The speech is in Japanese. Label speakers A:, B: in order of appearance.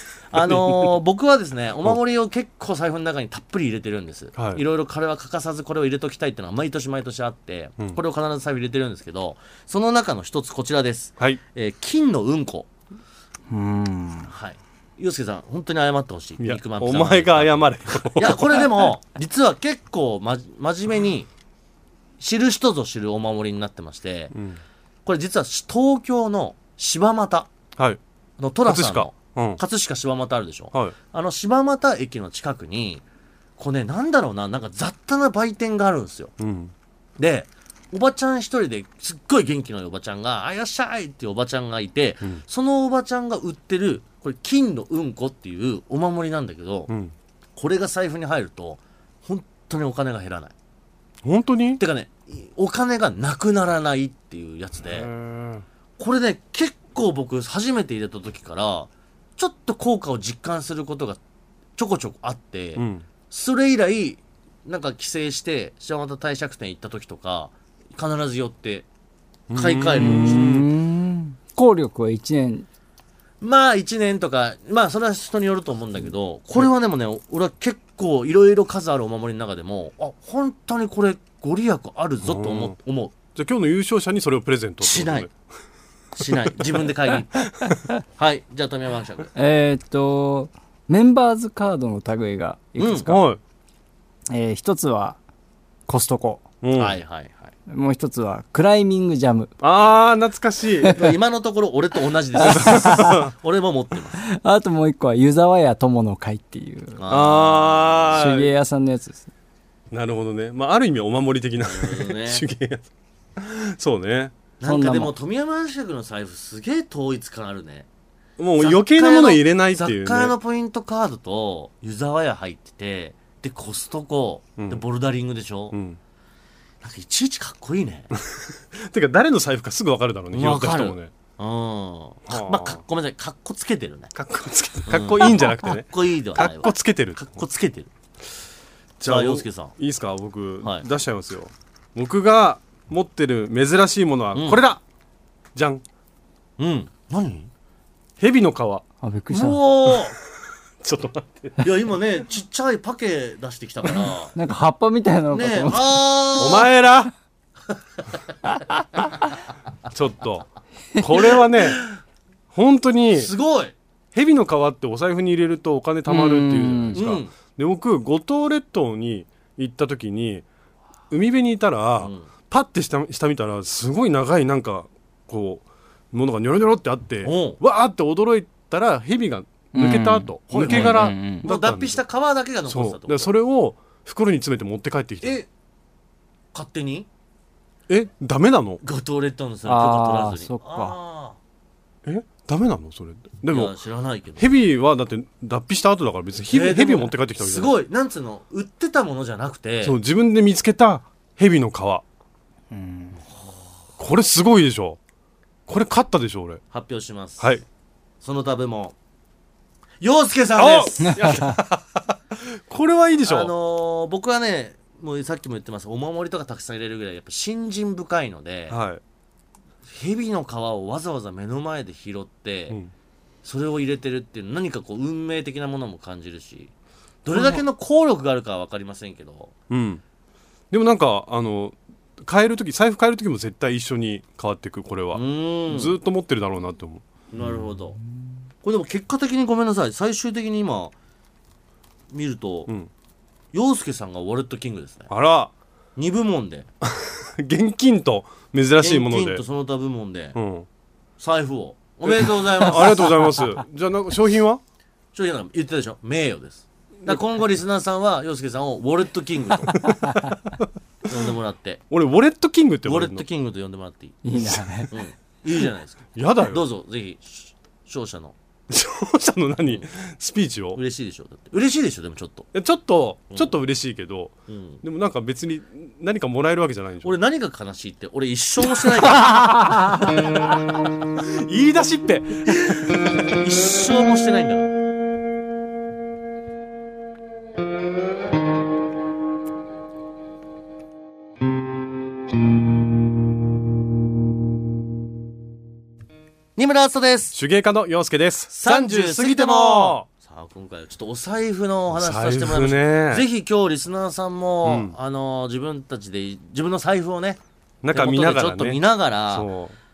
A: あのー僕はですね、お守りを結構財布の中にたっぷり入れてるんです。
B: はい
A: いろいろこれは欠かさずこれを入れときたいっていうのは毎年毎年あって、
B: ん
A: これを必ず財布入れてるんですけど、その中の一つこちらです。
B: はい
A: えー金のうんこ。
C: ううん。
A: はい。洋介さん、本当に謝ってほしい。
B: いや
A: 肉まんピ
B: お
A: ザまん
B: 前 が謝れ
A: いや、これでも、実は結構、ま、真面目に、知る人ぞ知るお守りになってまして、
B: ん
A: これ実は東京の柴又
B: はい
A: のトラさん
B: 葛
A: の、
B: 飾うん
A: 葛飾柴又あるでしょ、
B: はい
A: あの柴又駅の近くに、これね、なんだろうな、なんか雑多な売店があるんですよ。
B: うん
A: で、おばちゃん一人ですっごい元気のいいおばちゃんが、あ、いらっしゃいっていうおばちゃんがいて、そのおばちゃんが売ってる、これ金のうんこっていうお守りなんだけど、
B: うん
A: これが財布に入ると本当にお金が減らない
B: 本当に
A: てかねいお金がなくならないっていうやつ
B: へ
A: で
B: ー
A: これね結構僕初めて入れた時からちょっと効果を実感することがちょこちょこあって、
B: うん
A: それ以来なんか帰省して柴又帝釈店行った時とか必ず寄って買い替えるようにしてる
C: うん。効力は1年。
A: まあ1年とか、まあそれは人によると思うんだけど、これはでもね、俺は結構いろいろ数あるお守りの中でも、あ、本当にこれご利益あるぞと思う。思
B: じゃあ今日の優勝者にそれをプレゼン
A: う
B: トって
A: し
B: こと
A: な
B: で
A: い。しない。自分で買いに行った。はい。じゃあ富山伯爵。
C: えーっと、メンバーズカードの類がいくつか。
B: は
C: えー一つはコストコ。
B: いうん
A: はいはい
C: もう一つはクライミングジャム。
B: あー懐かし い
A: はい。今のところ俺と同じです。俺も持ってます。
C: あともう一個は湯沢屋友の会っていう
B: あ
C: 手
B: ー
C: 芸屋さんのやつですね。
B: なるほどね。まあ、ある意味お守り的な
A: なるほどね
B: 手芸屋そうね。
A: なんかで
C: そんなも
A: も
C: ん
A: 富山伯爵の財布すげえ統一感あるね。
B: もう余計なもの入れないっていう
A: 雑貨屋の
B: ね。
A: ポイントカードと湯沢屋入ってて、で、コストコ、で、ボルダリングでしょ、
B: うん。
A: なんかいちいちかっこいいね。
B: てか、誰の財布かすぐわかるだろうね。
A: わかる
B: 拾った人もね。
A: うん。まあ、かごめんなさい、かっこつけてるね。
B: かっこつけてかっこいいんじゃなくて
A: かっ
B: ね
A: こいい では
B: か
A: ない
B: っ
A: わ。
B: こつけてる
A: かっこつけてる。
B: じ
A: じ
B: ゃ
A: ゃ
B: あ
A: あ、洋介さん。
B: いいですか僕、
A: はい
B: 出しちゃいますよ僕が持ってる珍しいものは
A: うん
B: これだ、じゃん
A: うん。何
B: 蛇の皮ちょ
C: あ、びっく
A: う
C: りした。
A: おー
B: っと待って
A: いや、今ね、ちっちゃいパケ出してき たから。
C: なんか葉っぱみたいなのか
A: ね
C: と
A: え
C: 思っ、
A: あー
B: お 前らちょっとこれはね本当に
A: すごい
B: 蛇の皮ってお財布に入れるとお金貯まるっていうじゃないですか、
A: うん
B: で僕五島列島に行った時に海辺にいたら、
A: ん
B: パッて下下見たらすごい長いなんかこうものがニョロニョロってあって
A: おう
B: わーって驚いたら蛇が抜けた後、
A: うん
B: 抜け殻だった
C: うんうんうん
B: んです
A: も
B: よ
A: う脱皮した皮だけが残ってた
B: そうだ
A: って
B: か
A: こ
B: ら
A: と
B: それを袋に詰めて持って帰ってきて
A: え勝手に
B: えダメなの
A: 五島列島の人の許可取らずに
C: あーそっか
A: あ
B: えダメなのそれってで
A: ーい
B: も
A: や知らないけど
B: 蛇はだって脱皮した後だから別に蛇,、
A: えーでも
B: 蛇を持って帰ってきたわけ
A: す
B: じゃない
A: ごいなんつうの売ってたものじゃなくて
B: そう自分で見つけた蛇の皮これすごいでしょこれ勝ったでしょ俺
A: 発表します
B: はい
A: その食べ物洋介さん ですあ
B: これはいいでしょ
A: のー僕はねもうさっきも言ってますお守りとかたくさん入れるぐらいやっぱ信心深いので
B: は
A: 蛇の皮をわざわざ目の前で拾って、
B: い、うん
A: それを入れてるっていう何かこう運命的なものも感じるしどれだけの効力があるかは分かりませんけど
B: うんでもなんかあの変える時財布変える時も絶対一緒に変わっていくこれ
A: う
B: は、
A: ーん
B: ずーっと持ってるだろうなって思う
A: なるほどこれでも結果的にごめんなさい最終的に今見ると、
B: うん
A: 洋介さんがウォレットキングですね
B: あら
A: 2部門で
B: 現金と珍しいもので
A: 現金とその他部門で
B: うん、
A: 財布をおめでとうございます
B: ありがとうござ いますじゃあなんか商品は
A: ちょい言ったでしょ名誉ですだから今後リスナーさんは洋介さんをウォレットキ ングと呼んでもらって
B: 俺ウォレットキングって
A: ウ
B: 呼ば
A: ォ
B: れ
A: レ
B: る
A: ッ
B: の
A: トキングと呼んでもらっていい、
C: た。 いいな。
A: うん、いいじゃないですか
B: やだ
A: どう
B: よ
A: ぞぜひし勝者の
B: 勝者の何スピーチを
A: 嬉しいでしょだって嬉しいでしょでもちょっと、
B: えちょっとちょっと嬉しいけど、
A: うん、
B: でもなんか別に何かもらえるわけじゃないんでしょ
A: 俺何が悲しいって俺一生もしてない から
B: 言い出しっぺ
A: 一生もしてないんだから二村敦人です
B: 手芸家の洋介です
A: 30過ぎてもさあ今回はちょっとお財布のお話させてもらいました、
B: 財布ね
A: ぜひ今日リスナーさん
B: う
A: も
B: ん、
A: あの自分たちで自分の財布をね
B: 中見なが
A: 手
B: ら
A: 元でちょっと見
B: ね
A: ながら
B: そう